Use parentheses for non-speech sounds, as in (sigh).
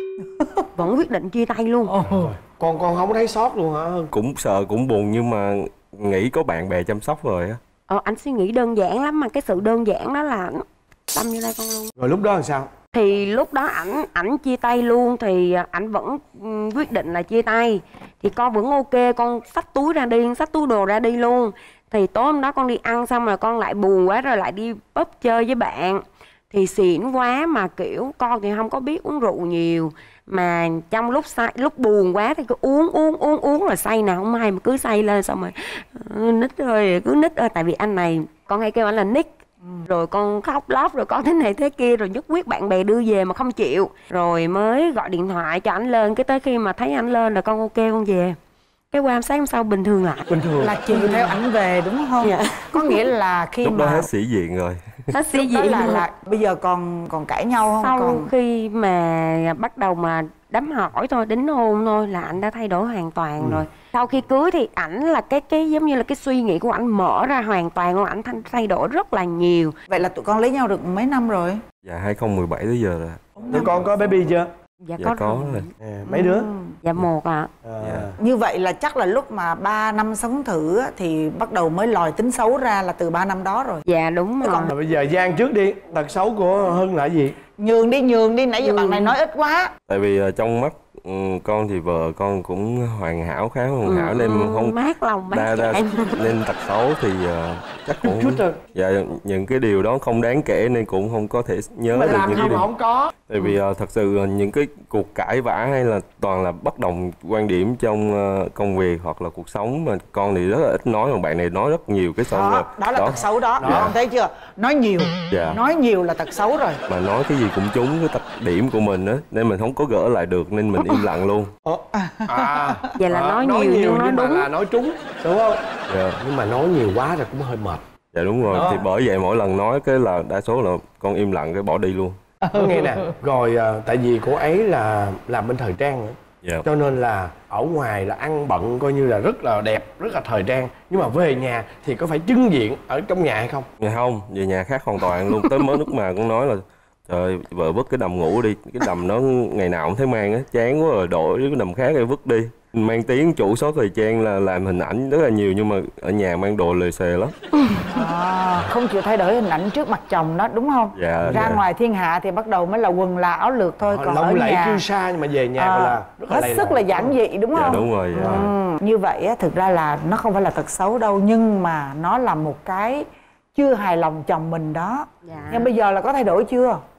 (laughs) Vẫn quyết định chia tay luôn. Con con không thấy sót luôn hả? Cũng sợ cũng buồn nhưng mà nghĩ có bạn bè chăm sóc rồi á. Ờ, anh suy nghĩ đơn giản lắm mà cái sự đơn giản đó là tâm như đây con luôn. Rồi lúc đó làm sao thì lúc đó ảnh ảnh chia tay luôn thì à, ảnh vẫn ừ, quyết định là chia tay. Thì con vẫn ok, con xách túi ra đi, xách túi đồ ra đi luôn. Thì tối hôm đó con đi ăn xong rồi con lại buồn quá rồi lại đi pub chơi với bạn. Thì xỉn quá mà, kiểu, con thì không có biết uống rượu nhiều. Mà trong lúc say, lúc buồn quá thì cứ uống uống uống uống là say nào không hay mà cứ say lên xong rồi nít ơi, cứ nít ơi. Tại vì anh này, con hay kêu anh là nick rồi con khóc lóc rồi con thế này thế kia rồi nhất quyết bạn bè đưa về mà không chịu. Rồi mới gọi điện thoại cho anh lên cái tới khi mà thấy anh lên là con ok con về. Cái qua sáng hôm sau bình thường lại bình thường. Là chiều theo ảnh về đúng không? Dạ. có nghĩa là khi lúc đó mà hết sĩ diện rồi. Nó sĩ đó diện là là bây giờ còn còn cãi nhau không? Sau còn khi mà bắt đầu mà đám hỏi thôi đính hôn thôi là anh đã thay đổi hoàn toàn rồi. Sau khi cưới thì ảnh là cái cái giống như là cái suy nghĩ của ảnh mở ra hoàn toàn luôn ảnh thay- thay đổi rất là nhiều. Vậy là tụi con lấy nhau được mấy năm rồi? Dạ 2017 tới giờ rồi tụi con có baby chưa dạ, dạ có, có rồi. rồi. À, mấy đứa? Dạ một ạ. À. như vậy là chắc là lúc mà 3 năm sống thử á, thì bắt đầu mới lòi tính xấu ra là từ 3 năm đó rồi. Dạ đúng rồi rồi. Bây giờ Giang trước đi tật xấu của Hưng là gì? Nhường đi nhường đi nãy giờ bạn này nói ít quá. Tại vì ờ, trong mắt ừ, con thì vợ con cũng hoàn hảo khá hoàn hảo nên Ừ, không mát lòng mát đa đa dạ. (laughs) nên tật xấu thì ờ, chắc cũng dạ những cái điều đó không đáng kể nên cũng không có thể nhớ mà được làm những không cái mà điều không có tại vì ờ, thật sự những cái cuộc cãi vã hay là toàn là bất đồng quan điểm trong ờ, công việc hoặc là cuộc sống mà con thì rất là ít nói mà bạn này nói rất nhiều cái xong rồi. đó đó. là tật xấu đó Dạ. con thấy chưa? Nói nhiều Dạ. nói nhiều là tật xấu rồi. Mà nói cái gì cũng trúng cái 特 điểm của mình á nên mình không có gỡ lại được nên mình im lặng luôn. (laughs) À. Vậy là à, nói nhiều nhưng nhưng nói mà đúng. là nói trúng đúng không? Dạ. nhưng mà nói nhiều quá rồi cũng hơi mệt. Dạ đúng rồi. Đó. thì bởi vậy mỗi lần nói cái là đa số là con im lặng cái bỏ đi luôn nghe nè rồi à, tại vì cô ấy là làm bên thời trang nữa dạ. Cho nên là ở ngoài là ăn bận coi như là rất là đẹp rất là thời trang. Nhưng mà về nhà thì có phải trưng diện ở trong nhà hay không? Dạ không, về nhà khác hoàn toàn luôn. Tới mới lúc mà cũng nói là trời vợ vứt cái đầm ngủ đi, cái đầm đó ngày nào cũng thấy mang á, chán quá rồi đổi cái đầm khác rồi vứt đi. Mang tiếng chủ số thời trang là làm hình ảnh rất là nhiều nhưng mà ở nhà mang đồ lề xề lắm. à, không chịu thay đổi hình ảnh trước mặt chồng đó đúng không Dạ, ra dạ. ngoài thiên hạ thì bắt đầu mới là quần là áo lược thôi còn ở lộng lẫy nhà sa nhưng mà về nhà à, là rất là hết lầy sức là giản dị đúng Dạ không đúng rồi, dạ. Ừ, như vậy á, thực ra là nó không phải là tật xấu đâu nhưng mà nó là một cái chưa hài lòng chồng mình đó Dạ. nhưng bây giờ là có thay đổi chưa